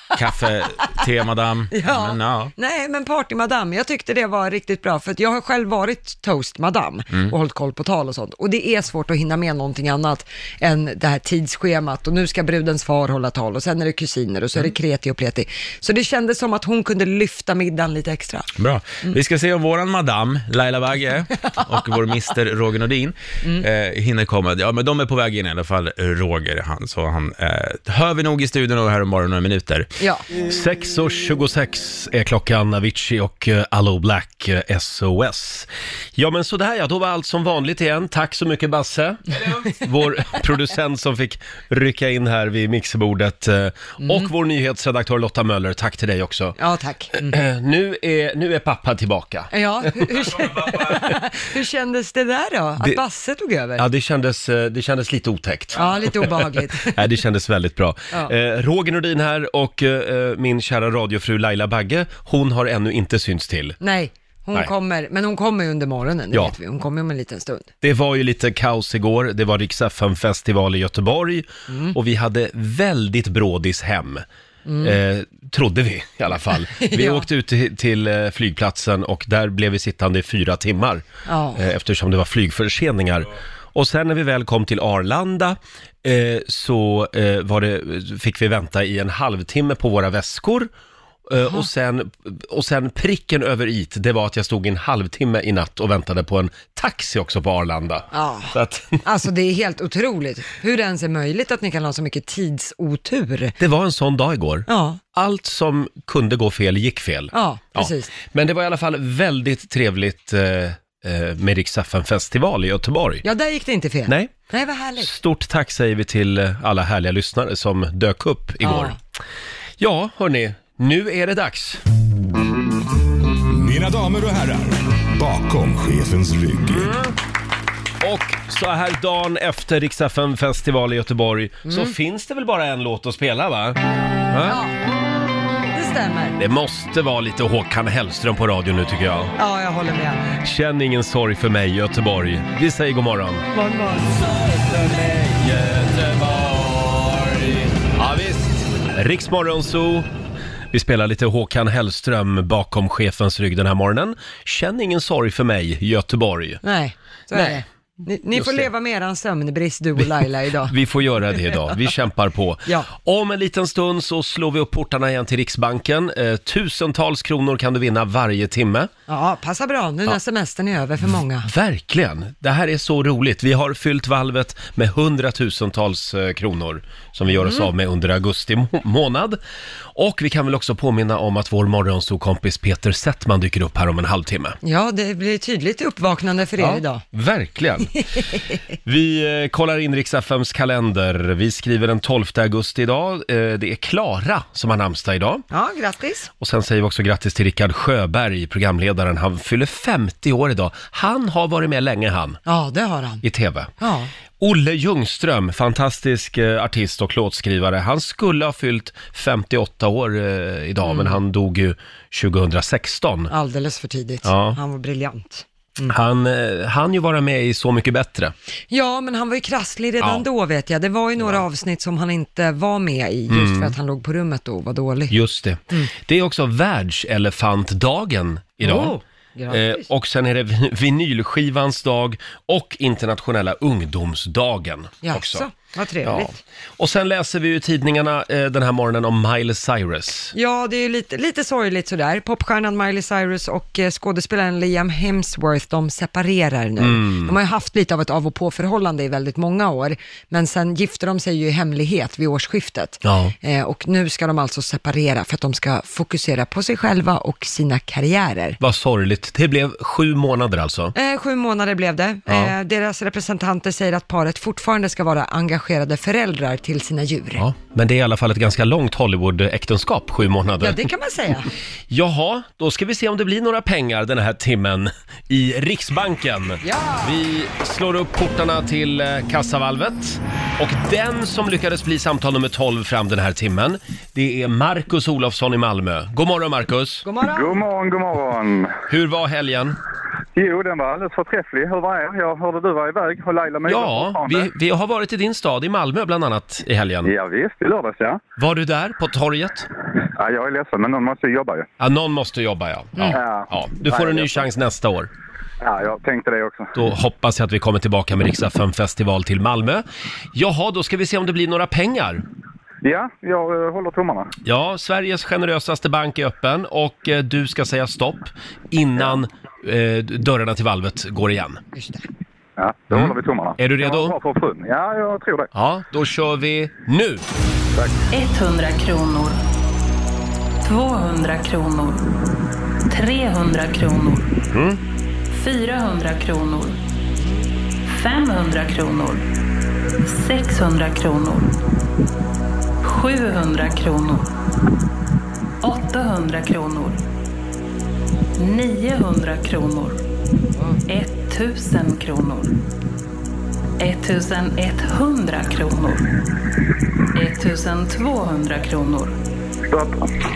kaffe, temadam. Ja. Men, ja. Nej, men partymadam, jag tyckte det var riktigt bra för att jag har själv varit toastmadam Mm. och hållit koll på tal och sånt. Och det är svårt att hinna med någonting annat än det här tidsschemat och nu ska brudens far hålla tal och sen är det kusiner och så Mm. är det kreti och pleti. Så det kändes som att hon kunde lyfta middagen lite extra. Bra. Vi ska se om våran madam, Laila Bagge, och vår mister Roger Nordin eh, hinner komma. Ja, men de är på väg in i alla fall, Roger, han. Så han eh, hör vi nog i studion och här om bara några minuter. Ja, 6.26 är klockan, Avicii och eh, Allo Black, eh, SOS. Ja men sådär ja, då var allt som vanligt igen. Tack så mycket Basse, vår producent som fick rycka in här vid mixerbordet. eh, Och vår nyhetsredaktör Lotta Möller, tack till dig också. Mm. ja tack. Mm. Eh, Nu är, nu är pappa tillbaka. Ja, hur, hur, kän- hur kändes det där då? Att Det- Basse tog över? Ja, det kändes, eh, det kändes lite otäckt. Ja, lite obehagligt. Nej, det kändes väldigt bra. Ja. Eh, Roger Nordin här och eh, min kära radiofru Laila Bagge, hon har ännu inte synts till. Nej, hon Nej. kommer, men hon kommer ju under morgonen, det Ja. vet vi. Hon kommer om en liten stund. Det var ju lite kaos igår. Det var riks festival i Göteborg Mm. och vi hade väldigt brådis hem. Eh, trodde vi i alla fall. Vi Ja. åkte ut till, till eh, flygplatsen och där blev vi sittande i fyra timmar Ja. eh, eftersom det var flygförseningar. Och sen när vi väl kom till Arlanda eh, så eh, var det, fick vi vänta i en halvtimme på våra väskor Eh, Och sen, och sen pricken över it, det var att jag stod i en halvtimme i natt och väntade på en taxi också på Arlanda. Ja. Så att, Alltså det är helt otroligt hur det ens är möjligt att ni kan ha så mycket tidsotur. det var en sån dag igår. Ja, Allt som kunde gå fel gick fel. ja, precis. Men det var i alla fall väldigt trevligt eh, eh, med Rix festival i Göteborg. Ja, där gick det inte fel. Nej, Nej, vad härligt. stort tack säger vi till eh, alla härliga lyssnare som dök upp igår. Ja, hörni, nu är det dags. Mina damer och herrar, bakom chefens rygg. Och så här dagen efter Rix festival i Göteborg så finns det väl bara en låt att spela va? Ja, det stämmer. Det måste vara lite Håkan Hellström på radio nu tycker jag. Ja, jag håller med. Känn ingen sorg för mig Göteborg. Vi säger god morgon. Ja, visst. Riksmorgon Zoo. Vi spelar lite Håkan Hellström bakom chefens rygg den här morgonen. Känn ingen sorg för mig, Göteborg. Nej, så är det. Ni, ni Just får det. leva med eran sömnbrist du och Laila idag. Vi får göra det idag, vi kämpar på. Ja. Om en liten stund så slår vi upp portarna igen till Riksbanken. Eh, tusentals kronor kan du vinna varje timme. Ja, passa bra nu när semestern är över för många. Verkligen! Det här är så roligt. Vi har fyllt valvet med hundratusentals eh, kronor som vi gör oss av med under augusti må- månad. Och vi kan väl också påminna om att vår morgonsokompis Peter Settman dyker upp här om en halvtimme. Ja, det blir tydligt uppvaknande för er idag. verkligen. Vi eh, kollar in riks FMs kalender. Vi skriver den 12 augusti idag. Eh, det är Klara som har namnsdag idag. Ja, grattis. Och sen säger vi också grattis till Rickard Sjöberg, programledaren. Han fyller 50 år idag. Han har varit med länge han, Ja, det har han. i TV. Ja, Olle Ljungström, fantastisk eh, artist och låtskrivare. Han skulle ha fyllt 58 år eh, idag, men han dog ju 2016. alldeles för tidigt. Ja. Han var briljant. Han eh, hann ju vara med i Så mycket bättre. Ja, men han var ju krasslig redan Ja. då vet jag. Det var ju några avsnitt som han inte var med i, just för att han låg på rummet då och var dålig. Mm. Just det. Mm. Det är också världselefantdagen idag. Oh, grattis. Eh, och sen är det vi- vinylskivans dag och internationella ungdomsdagen också. Jaså, vad Ja. trevligt. Och sen läser vi ju i tidningarna eh, den här morgonen om Miley Cyrus. Ja, det är ju lite, lite sorgligt sådär. Popstjärnan Miley Cyrus och eh, skådespelaren Liam Hemsworth, de separerar nu. Mm. De har ju haft lite av ett av och på-förhållande i väldigt många år, men sen gifte de sig ju i hemlighet vid årsskiftet. Ja. Eh, och nu ska de alltså separera för att de ska fokusera på sig själva och sina karriärer. Vad sorgligt. Det blev sju månader alltså. Eh, sju månader blev det. Ja. Eh, deras representanter säger att paret fortfarande ska vara engagerade föräldrar till sina djur. Ja, Ja, men det är i alla fall ett ganska långt Hollywood-äktenskap, sju månader. det kan man säga. Jaha, då ska vi se om det blir några pengar den här timmen i Riksbanken. Ja. Vi slår upp portarna till eh, kassavalvet. Och den som lyckades bli samtal nummer 12 fram den här timmen, det är Marcus Olofsson i Malmö. God morgon Marcus! God morgon. God morgon, god morgon. Hur var helgen? Jo, den var alldeles förträfflig. Hur var er? Jag hörde du var iväg och Laila Myhre Ja, fortfarande. vi, vi har varit i din stad, i Malmö bland annat, i helgen. Ja, visst, i lördags ja. Var du där, på torget? ja. Jag är ledsen, men någon måste ju jobba ju. Ja, någon måste jobba ja. ja. Ja. ja. Du får en ny chans nästa år. Ja, jag tänkte det också. Då hoppas jag att vi kommer tillbaka med Riksaffären festival till Malmö. Jaha, då ska vi se om det blir några pengar. Ja, jag eh, håller tummarna. Ja, Sveriges generösaste bank är öppen och eh, du ska säga stopp innan eh, dörrarna till valvet går igen. Mm. Just det. Ja, då håller vi tummarna. Är du Jag redo? har bra för frun. Ja, jag tror det. Ja, då kör vi nu! 100 kronor. 200 kronor. 300 kronor. 400 kronor. 500 kronor. 600 kronor. 700 kronor. 800 kronor. 900 kronor. 1000 kronor. 1100 kronor. 1200 kronor. Stopp.